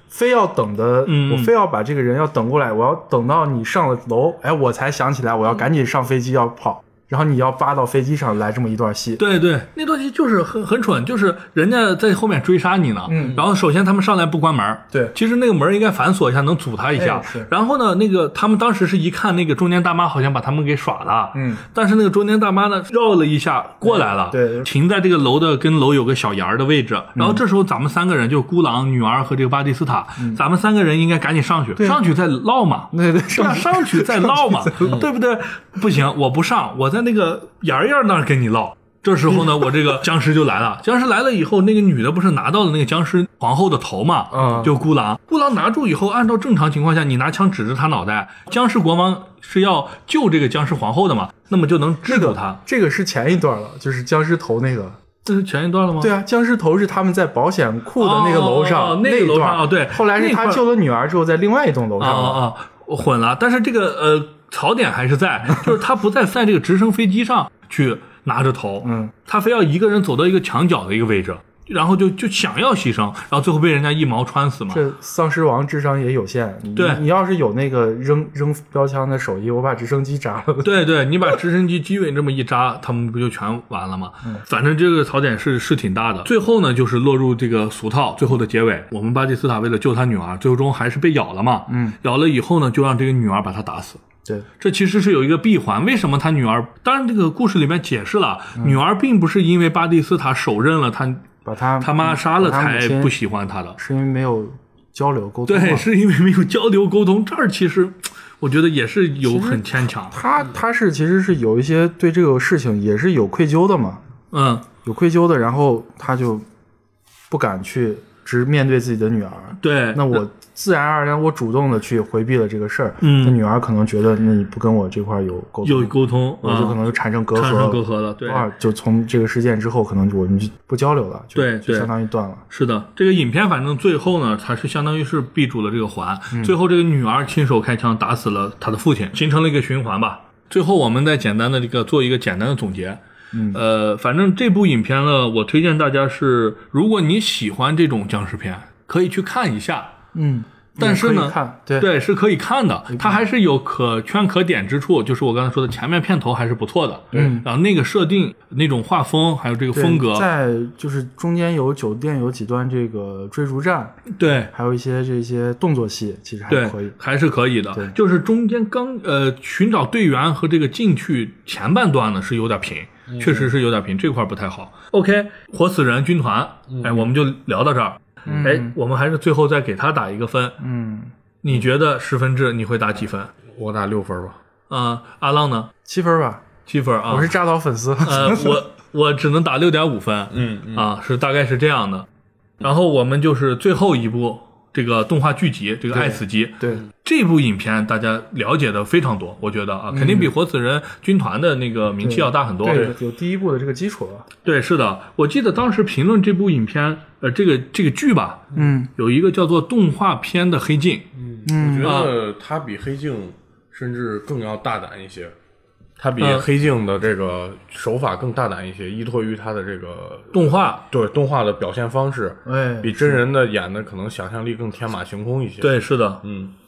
非要等的，嗯我非要把这个人要等过来，我要等到你上了楼，哎，我才想起来我要赶紧上飞机要跑，然后你要扒到飞机上来这么一段戏，对对，那段戏就是很很蠢，就是人家在后面追杀你呢，嗯然后首先他们上来不关门儿，对其实那个门儿应该反锁一下，能阻他一下哎。是然后呢，那个他们当时是一看那个中年大妈好像把他们给耍了，嗯，但是那个中年大妈呢绕了一下过来了，对对嗯停在这个楼的跟楼有个小檐儿的位置。然后这时候咱们三个人就是孤狼、女儿和这个巴蒂斯塔，嗯咱们三个人应该赶紧上去，上去再唠嘛，对对，对啊，上去再唠 嘛，嗯对不对？不行，我不上，我在那个妍妍那儿跟你唠。这时候呢，我这个僵尸就来了。僵尸来了以后，那个女的不是拿到了那个僵尸皇后的头嘛？嗯就孤狼，孤狼拿住以后，按照正常情况下，你拿枪指着他脑袋，僵尸国王是要救这个僵尸皇后的嘛？那么就能制住他。这个是前一段了，就是僵尸头那个，这是前一段了吗？对啊，僵尸头是他们在保险库的那个楼上、哦哦哦那那个一楼段上哦对后来是那他块儿救了女儿之后，在另外一栋楼上了，啊啊啊，我混了。但是这个呃槽点还是在，就是他不再在这个直升飞机上去拿着头，嗯，他非要一个人走到一个墙角的一个位置，然后就就想要牺牲，然后最后被人家一矛穿死嘛。这丧尸王智商也有限，你对你要是有那个扔扔标枪的手艺，我把直升机炸了。对对，你把直升机机尾这么一扎，他们不就全完了吗？嗯反正这个槽点是是挺大的。最后呢，就是落入这个俗套，最后的结尾，我们巴蒂斯塔为了救他女儿，最终还是被咬了嘛。嗯，咬了以后呢，就让这个女儿把他打死。对，这其实是有一个闭环。为什么他女儿？当然，这个故事里面解释了，嗯女儿并不是因为巴蒂斯塔手刃了他把他他妈杀了嗯把他才母亲不喜欢他的。是因为没有交流沟通嘛。对，是因为没有交流沟通，这儿其实我觉得也是有很牵强。他他是其实是有一些对这个事情也是有愧疚的嘛，嗯，有愧疚的，然后他就不敢去直面对自己的女儿。对。那我自然而然我主动的去回避了这个事儿，嗯那女儿可能觉得那你不跟我这块儿有沟通，有沟通，我就嗯可能就产生隔阂，产生隔阂了。对，啊，就从这个事件之后，可能就我们就不交流了，就对就对相当于断了。是的，这个影片反正最后呢，它是相当于是闭住了这个环，嗯最后这个女儿亲手开枪打死了她的父亲，形成了一个循环吧。最后我们再简单的这个做一个简单的总结。嗯呃，反正这部影片呢，我推荐大家是，如果你喜欢这种僵尸片，可以去看一下。嗯，但是呢也可以看对嗯对，是可以看的，它还是有可圈可点之处，就是我刚才说的，前面片头还是不错的，嗯，然后那个设定、那种画风，还有这个对风格，在就是中间有酒店有几段这个追逐战，对，还有一些这些动作戏，其实还对可以，。还是可以的对。就是中间刚呃寻找队员和这个进去前半段呢是有点平，嗯确实是有点平，这块儿不太好。OK，活死人军团，哎，我们就聊到这儿。嗯哎，我们还是最后再给他打一个分。嗯，你觉得十分制你会打几分？啊、我打六分吧。阿浪呢？七分吧，七分啊？我是扎导粉 丝。呃，我我只能打六点五分。嗯嗯啊，是大概是这样的。然后我们就是最后一部这个动画剧集，这个《爱死机》。对，这部影片大家了解的非常多，我觉得啊，肯定比《活死人军团》的那个名气要大很多。嗯对，有第一部的这个基础了。对是的，我记得当时评论这部影片，呃，这个这个剧吧，嗯有一个叫做动画片的黑镜，我嗯，觉得它比黑镜甚至更要大胆一些，它比嗯黑镜的这个手法更大胆一些，依托于它的这个动画。对动画的表现方式，哎，比真人的演的可能想象力更天马行空一些。，对，是的。嗯，